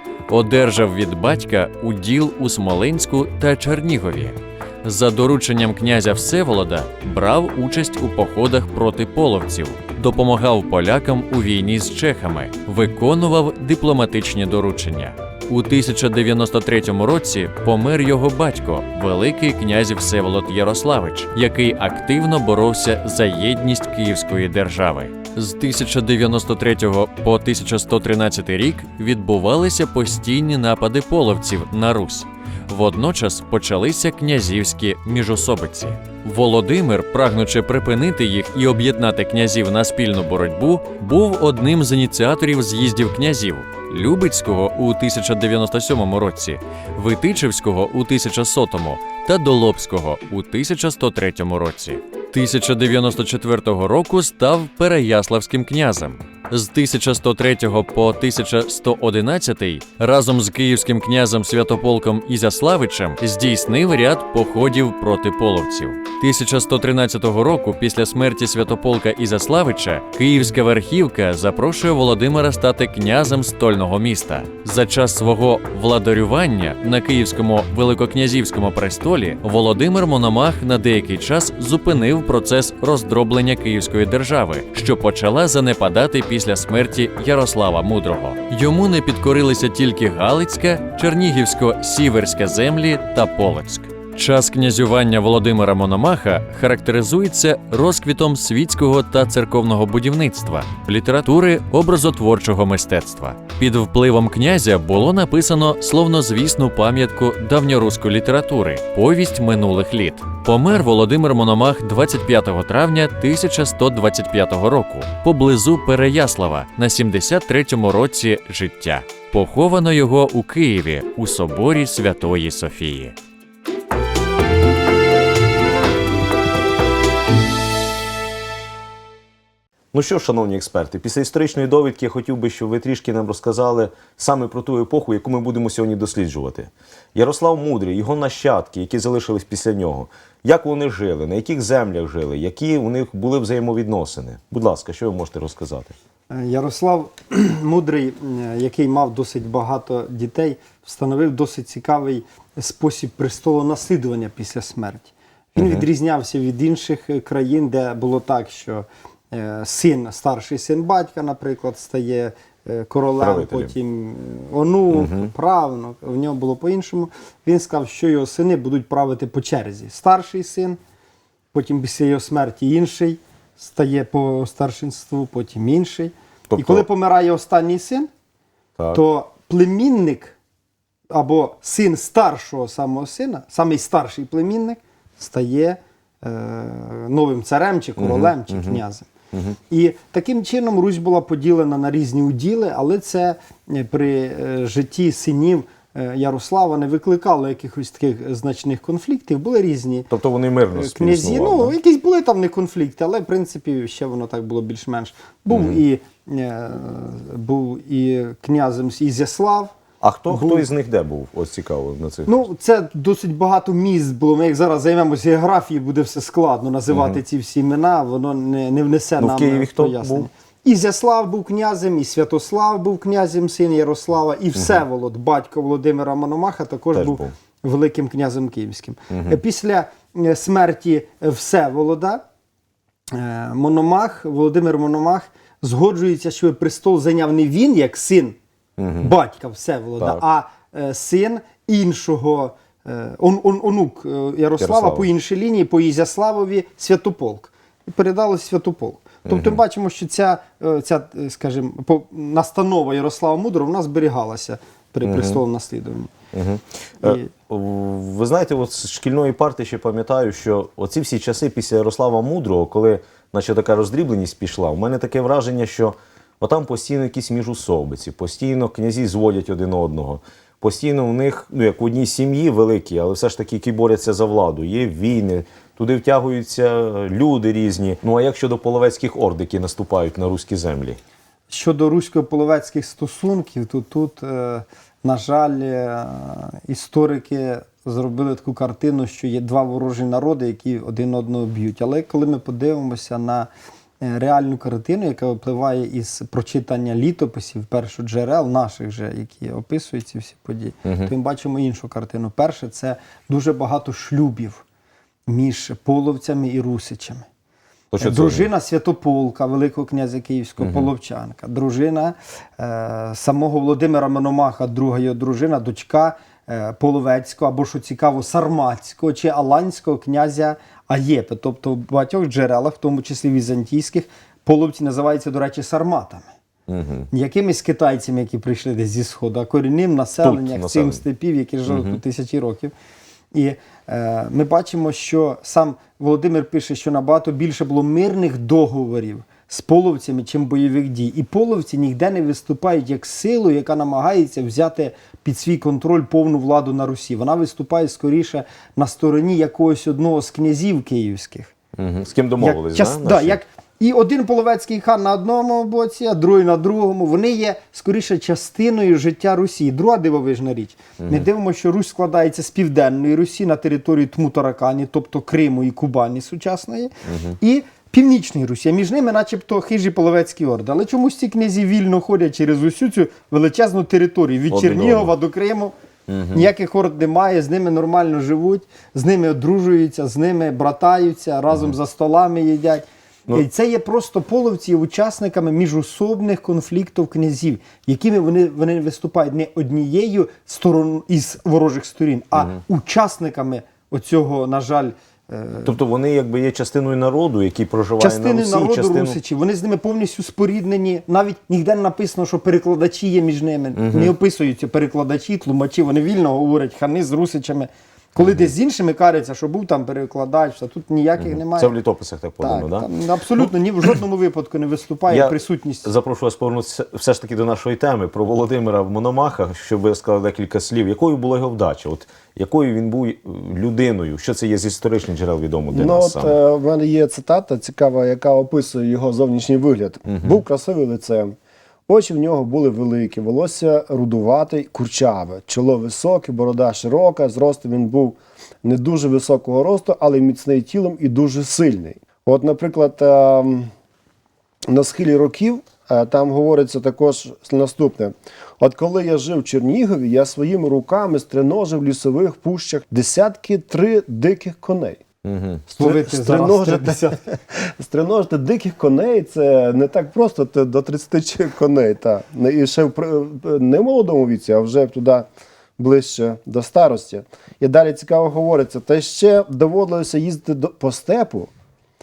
Одержав від батька уділ у Смоленську та Чернігові. За дорученням князя Всеволода брав участь у походах проти половців, допомагав полякам у війні з чехами, виконував дипломатичні доручення. У 1093 році помер його батько, великий князь Всеволод Ярославич, який активно боровся за єдність Київської держави. З 1093 по 1113 рік відбувалися постійні напади половців на Русь. Водночас почалися князівські міжособиці. Володимир, прагнучи припинити їх і об'єднати князів на спільну боротьбу, був одним з ініціаторів з'їздів князів Любицького у 1097 році, Витичевського у 1100 та Долобського у 1103 році. 1094 року став Переяславським князем. З 1103 по 1111 разом з київським князем Святополком Ізяславичем здійснив ряд походів проти половців. 1113 року, після смерті Святополка Ізяславича, Київська верхівка запрошує Володимира стати князем стольного міста. За час свого владарювання на київському великокнязівському престолі Володимир Мономах на деякий час зупинив процес роздроблення Київської держави, що почала занепадати після смерті Ярослава Мудрого. Йому не підкорилися тільки Галицька, Чернігівсько-Сіверська землі та Полоцьк. Час князювання Володимира Мономаха характеризується розквітом світського та церковного будівництва, літератури, образотворчого мистецтва. Під впливом князя було написано словнозвісну пам'ятку давньоруської літератури Повість минулих літ. Помер Володимир Мономах 25 травня 1125 року поблизу Переяслава на 73-му році життя. Поховано його у Києві у соборі Святої Софії. Ну що, шановні експерти, після історичної довідки я хотів би, щоб ви трішки нам розказали саме про ту епоху, яку ми будемо сьогодні досліджувати. Ярослав Мудрий, його нащадки, які залишились після нього, як вони жили, на яких землях жили, які у них були взаємовідносини. Будь ласка, що ви можете розказати? Е, Ярослав Мудрий, е, який мав досить багато дітей, встановив досить цікавий спосіб престолонаслідування після смерті. Він відрізнявся від інших е, країн, де було так, що син, старший син батька, наприклад, стає е, королем, Правителем. потім е, онук, правнук. В нього було по-іншому. Він сказав, що його сини будуть правити по черзі. Старший син, потім після його смерті інший стає по старшинству, потім інший. І Тобто- коли помирає останній син, Так. то племінник або син старшого самого сина, самий старший племінник, стає е, новим царем чи королем чи князем. І таким чином Русь була поділена на різні уділи, але це е, при е, житті синів е, Ярослава не викликало якихось таких значних конфліктів. Були різні Тобто вони мирно князі. Ну, якісь були там не конфлікти, але в принципі ще воно так було більш-менш. Був і е, був і князем Ізяслав. А хто, був- хто із них де був? Ось цікаво на цих. Ну, це досить багато міст було. Ми як зараз займемося географією, буде все складно називати ці всі імена, воно не, не внесе Ну, в нам Києві е, хто пояснення. був? Ізяслав був князем, і Святослав був князем, син Ярослава, і Всеволод, батько Володимира Мономаха, також Теж був, був. великим князем київським. Е, Після е, смерті Всеволода Мономах, Володимир Мономах згоджується, що престол зайняв не він як син батька Всеволода, Так. а е, син іншого е, он, он, онук е, Ярослава, Ярослава. по іншій лінії, по Ізяславові Святополк. І передали Святополк. Тобто ми бачимо, що ця, е, ця е, скажімо, настанова Ярослава Мудрого вона зберігалася при престолом наслідуванні. Е, І- Ви знаєте, от з шкільної парти ще пам'ятаю, що оці всі часи після Ярослава Мудрого, коли наче така роздрібленість пішла, у мене таке враження, що отам постійно якісь міжусобиці, постійно князі зводять один одного. Постійно в них, ну як в одній сім'ї великі, але все ж таки, які борються за владу, є війни, туди втягуються люди різні. Ну а як щодо половецьких орд, які наступають на руські землі? Щодо русько-половецьких стосунків, то тут, е, на жаль, е, історики зробили таку картину, що є два ворожі народи, які один одного б'ють. Але коли ми подивимося на е, реальну картину, яка випливає із прочитання літописів, першоджерел наших же, які описують ці всі події, то ми бачимо іншу картину. Перше, це дуже багато шлюбів між половцями і русичами. Що Дружина Святополка, Великого князя Київського, Половчанка, дружина е, самого Володимира Мономаха, друга його дружина, дочка е, Половецького або, що цікаво, Сарматського чи Аланського князя Аєпи. Тобто в багатьох джерелах, в тому числі візантійських, половці називаються, до речі, сарматами. Не якимись китайцями, які прийшли десь зі сходу, а корінним населенням цим населення. степів, які жили тут тисячі років. І е, ми бачимо, що сам Володимир пише, що набагато більше було мирних договорів з половцями, чим бойових дій. І половці ніде не виступають як силу, яка намагається взяти під свій контроль повну владу на Русі. Вона виступає скоріше на стороні якогось одного з князів київських. Угу. З ким домовились, Як, час- да, як і один половецький хан на одному боці, а другий на другому. Вони є скоріше частиною життя Русі. Друга дивовижна річ. Ми дивимося, що Русь складається з південної Русі на території Тмутаракані, тобто Криму і Кубані сучасної, і Північної Русі, а між ними, начебто, хижі половецькі орди. Але чомусь ці князі вільно ходять через усю цю величезну територію від Чернігова до Криму. Ніяких орд немає, з ними нормально живуть, з ними одружуються, з ними братаються, разом за столами їдять. Ну. І це є просто половці є учасниками міжособних конфліктів князів, якими вони, вони виступають не однією сторон із ворожих сторін, а учасниками оцього, на жаль, Тобто вони якби є частиною народу, який проживає на частини Русі, народу частину... Русичі. Вони з ними повністю споріднені. Навіть ніде не написано, що перекладачі є між ними. Не описуються перекладачі, тлумачі. Вони вільно говорять хани з русичами. Коли десь з іншими каряться, що був там перекладач, а тут ніяких немає. Це в літописах так подано, так, там абсолютно ні в жодному випадку не виступає Я присутність. запрошую вас повернутися все ж таки до нашої теми про Володимира Мономаха, щоб ви сказали декілька слів. Якою була його вдача? От якою він був е, людиною? Що це є з історичних джерел відомо для Ну, нас от саме? е, в мене є цитата цікава, яка описує його зовнішній вигляд. Був красивий лицем. Очі в нього були великі, волосся рудувате, й курчаве, чоло високе, борода широка. Зростом він був не дуже високого росту, але міцний тілом і дуже сильний. От, наприклад, ем, на схилі років е, там говориться також наступне: от коли я жив в Чернігові, я своїми руками стриножив в лісових пущах десятки три диких коней. Угу. Словити Стриножити, стриножити диких коней це не так просто це до 30 чи коней. Та. І ще в не в молодому віці, а вже туди ближче до старості. І далі цікаво говориться, та ще доводилося їздити до, по степу